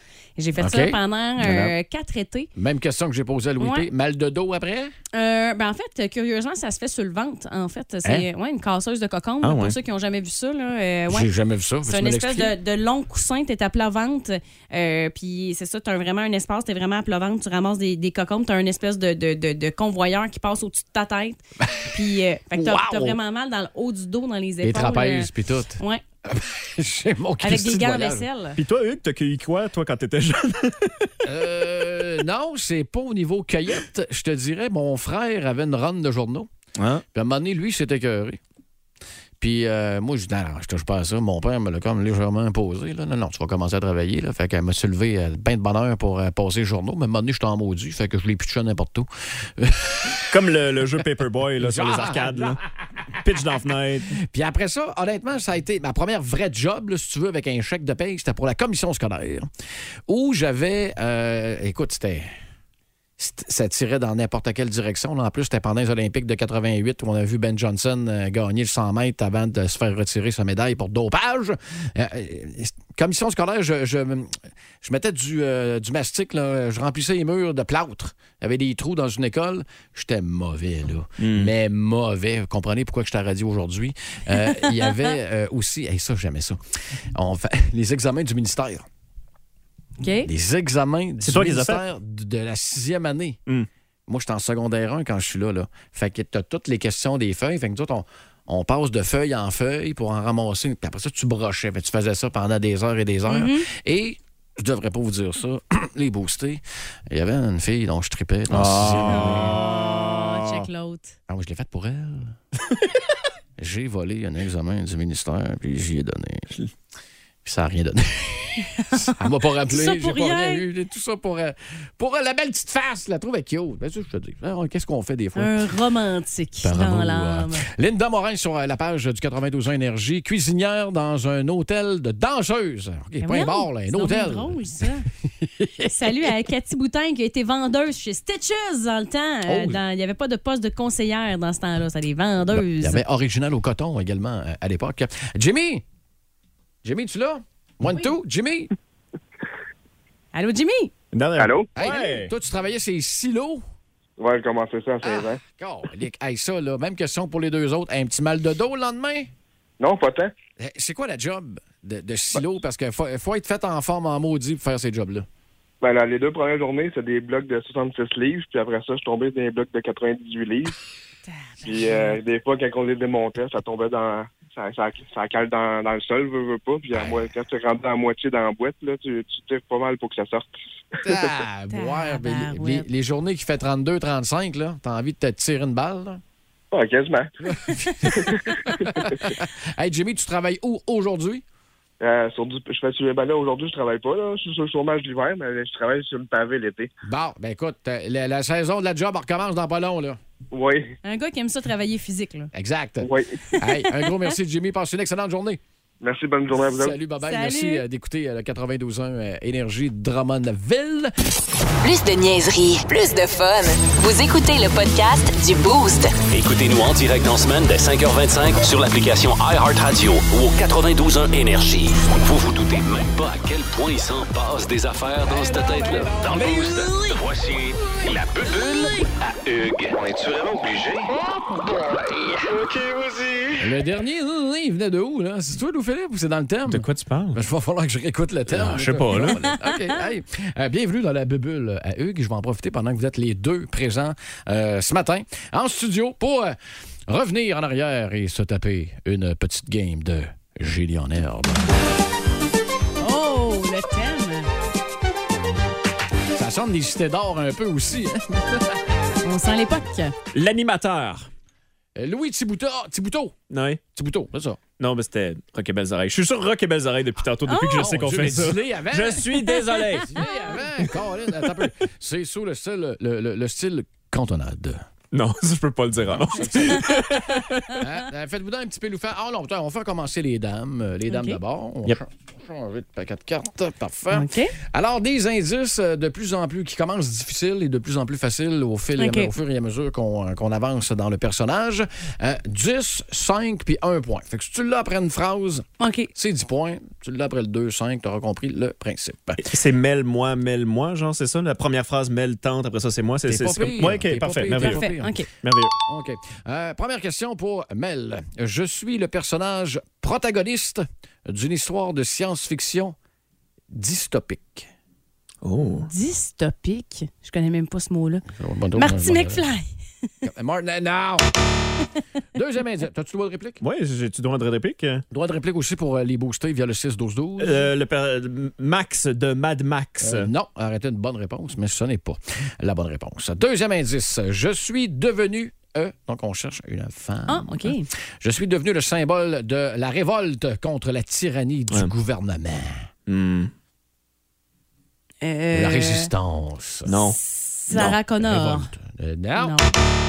Et J'ai fait OK. ça pendant euh, Voilà. quatre étés. Même question que j'ai posée à Louis T. Ouais. Mal de dos après? Euh, ben en fait, euh, curieusement, ça se fait sur le ventre. En fait, c'est ouais, une casseuse de cocombes. Ah, ouais. Pour ceux qui n'ont jamais vu ça, là, euh, ouais. Hein? J'ai jamais vu ça. Peux-tu C'est une me espèce l'expliquer? de, de long coussin, t'es à plat ventre. Euh, puis c'est ça, t'as un- vraiment un espace, t'es vraiment à plat ventre, tu ramasses des, des cocombes, t'as un espèce de, de, de- de convoyeur qui passe au-dessus de ta tête. puis euh, fait que t'as Wow! t'as vraiment mal dans le haut du dos, dans les épaules. Les trapèzes, euh, puis tout. ouais, J'ai mon avec Christy des de gants en voyage. vaisselle. Puis toi, Hugues, t'as cueilli quoi, toi, quand t'étais jeune? Euh, non, c'est pas au niveau cueillette. Je te dirais, mon frère avait une run de journaux. Hein? Puis à un moment donné, lui, s'était écœuré. Puis euh, moi, je dis, non, non, je touche pas à ça. Mon père me l'a comme légèrement imposé. Là. Non, non, tu vas commencer à travailler. Là. Fait qu'elle m'a soulevé euh, ben de bonne heure pour euh, passer les journaux. Mais à un moment donné, j'étais en maudit. Fait que je l'ai pitché n'importe où. Comme le, le jeu Paperboy là, sur les arcades. là. Pitch dans la fenêtre. Puis après ça, honnêtement, ça a été ma première vraie job, là, si tu veux, avec un chèque de paye. C'était pour la commission scolaire. Où j'avais. euh, écoute, c'était. c'était- Ça tirait dans n'importe quelle direction. là. En plus, c'était pendant les Olympiques de 88 où on a vu Ben Johnson euh, gagner le 100 mètres avant de se faire retirer sa médaille pour dopage. Euh, euh, commission scolaire, je, je, je mettais du, euh, du mastic, là. je remplissais les murs de plâtre. Il y avait des trous dans une école. J'étais mauvais, là. Mais mauvais. Vous comprenez pourquoi que je t'ai radio aujourd'hui? Euh, Il y avait euh, aussi... Et ça, j'aimais ça. On fait les examens du ministère. OK? Les examens du C'est toi qui les as ministère de de la sixième année. Hmm. Moi, j'étais en secondaire 1 quand je suis là. là. Fait que t'as toutes les questions des feuilles. Fait que nous autres, on, on passe de feuille en feuille pour en ramasser. Puis après ça, tu brochais. Fait que tu faisais ça pendant des heures et des heures. Mm-hmm. Et... Je devrais pas vous dire ça. les boostés. Il y avait une fille dont je tripais. dans la Ah. sixième année. Ah, check l'autre. Ah oui, je l'ai faite pour elle. J'ai volé un examen du ministère, puis j'y ai donné. Puis ça n'a rien donné. Elle m'a pas rappelé, Tout ça j'ai pas pour rien rien. eu. Tout ça pour, euh, pour euh, la belle petite face, la trouve cute. Ben, ça, je te dis. Alors, Qu'est-ce qu'on fait des fois? Un romantique Par amour, dans l'âme. euh, Linda Morin sur euh, la page du 92 Énergie, cuisinière dans un hôtel de danseuse. OK, Ben pas un voyons, bar, là, c'est un donc bien hôtel. drôle, ça. Salut à Cathy Boutin qui a été vendeuse chez Stitches dans le temps. Euh, Oh. dans- Il n'y avait pas de poste de conseillère dans ce temps-là. Ça, des Bon, Il vendeuses. y avait original au coton également euh, à l'époque. Jimmy! Jimmy, tu là? One, two, Jimmy! Allô, Jimmy? Dernière- Allô? Hey, Ouais. Toi, tu travaillais ces silos? Ouais, j'ai commencé ça à 16 ans. Calique. Hey, ça, là, même question pour les deux autres. Un petit mal de dos le lendemain? Non, pas tant. Eh, C'est quoi la job de, de silo? Parce qu'il faut, faut être fait en forme en maudit pour faire ces jobs-là. Ben, là, les deux premières journées, c'est des blocs de 66 livres, puis après ça, je tombais dans des blocs de 98 livres. puis euh, des fois, quand on les démontait, ça tombait dans. Ça, ça, ça cale dans, dans le sol, veux, veux pas. Puis à moi, quand tu rentres dans la moitié dans la boîte, là, tu, tu tires pas mal pour que ça sorte. Ah, boire, ben, les, les- les journées qui fait 32-35, là, t'as envie de te tirer une balle. là. Ah, quasiment. Hey, Jimmy, tu travailles où aujourd'hui? Euh, sur du- je fais sur les balais aujourd'hui, je travaille pas. Là. Je suis sur le chômage l'hiver, mais je travaille sur le pavé l'été. Bon, ben écoute, euh, la, la saison de la job elle recommence dans pas long, là. Oui, Un gars qui aime ça travailler physique. Là. Exact. oui. Hey, un gros merci, Jimmy. Passe une excellente journée. Merci, bonne journée à vous autres. Salut, bye bye. Salut. Merci euh, d'écouter euh, le 92.1 euh, Énergie Drummondville. Plus de niaiserie, plus de fun. Vous écoutez le podcast du Boost. Écoutez-nous en direct en semaine dès 5h25 sur l'application iHeartRadio ou au 92.1 Énergie. Vous vous doutez même pas à quel point il s'en passe des affaires dans cette tête-là. Dans le boost, voici la bubule à Hugues. On est-tu vraiment obligé? Le dernier, non, non, non, il venait de où, là? C'est toi, Louis-Philippe, ou c'est dans le thème? De quoi tu parles? Ben, je vais falloir que je réécoute le thème. Ah, je sais pas, là. OK, hey. Euh, bienvenue dans la bubule à Hugues. Je vais en profiter pendant que vous êtes les deux présents euh, ce matin en studio pour euh, revenir en arrière et se taper une petite game de Gélie en herbe. Oh, le thème. Ça sonne des cités d'or un peu aussi. hein. On sent l'époque. L'animateur. Euh, Louis Thibouteau. Ah, Thibouteau. Oui. Thibouteau, c'est ça. Non, mais c'était Rock et Belles Oreilles. Je suis sur Rock et Belles Oreilles depuis tantôt, Oh! depuis que je sais Mon qu'on Dieu, fait mais ça. dis-les avant. Je suis désolé. Dis-les Ah. avant, hein. Colin, attends un peu. C'est sous le style, le, le- le style cantonade. non, ça, je peux pas le dire. alors. Ah. Hein? Euh, Faites-vous donc un petit peu loufain. Ah non, putain, on va faire commencer les dames. Euh, Les dames Ok. d'abord. On Yep. cha- on change de paquet de cartes. Parfait. OK. Alors, des indices euh, de plus en plus qui commencent difficiles et de plus en plus faciles au, fil et à- OK. au fur et à mesure qu'on euh, qu'on avance dans le personnage. Euh, 10, 5, puis 1 point. Fait que si tu l'as après une phrase, OK. c'est 10 points. Tu l'as après le 2, 5, t'auras compris le principe. C'est mêle-moi, mêle-moi, genre, c'est ça? La première phrase, mêle tante, après ça, c'est moi. C'est T'es c'est- pas c'est comme- pire, Ouais, t'es ok, pas parfait, pire, merveilleux. t'es Parfait. OK. merveilleux. OK. Euh, première question pour Mel. Je suis le personnage protagoniste d'une histoire de science-fiction dystopique. Oh. Dystopique. Je connais même pas ce mot-là. Marty McFly. Martin, Euh, non! Deuxième indice. T'as-tu le droit de réplique? Ouais, j'ai-tu droit de réplique? Droit de réplique aussi pour euh, les booster via le 6-12-12. Euh, le per- Max de Mad Max. Euh, non, arrêtez une bonne réponse, mais ce n'est pas la bonne réponse. Deuxième indice. Je suis devenu. E, donc on cherche une femme. Ah, OK. Je suis devenu le symbole de la révolte contre la tyrannie du gouvernement. Hmm. Euh, La résistance. Non. Sarah Connor. Révolte. Euh, non. Non.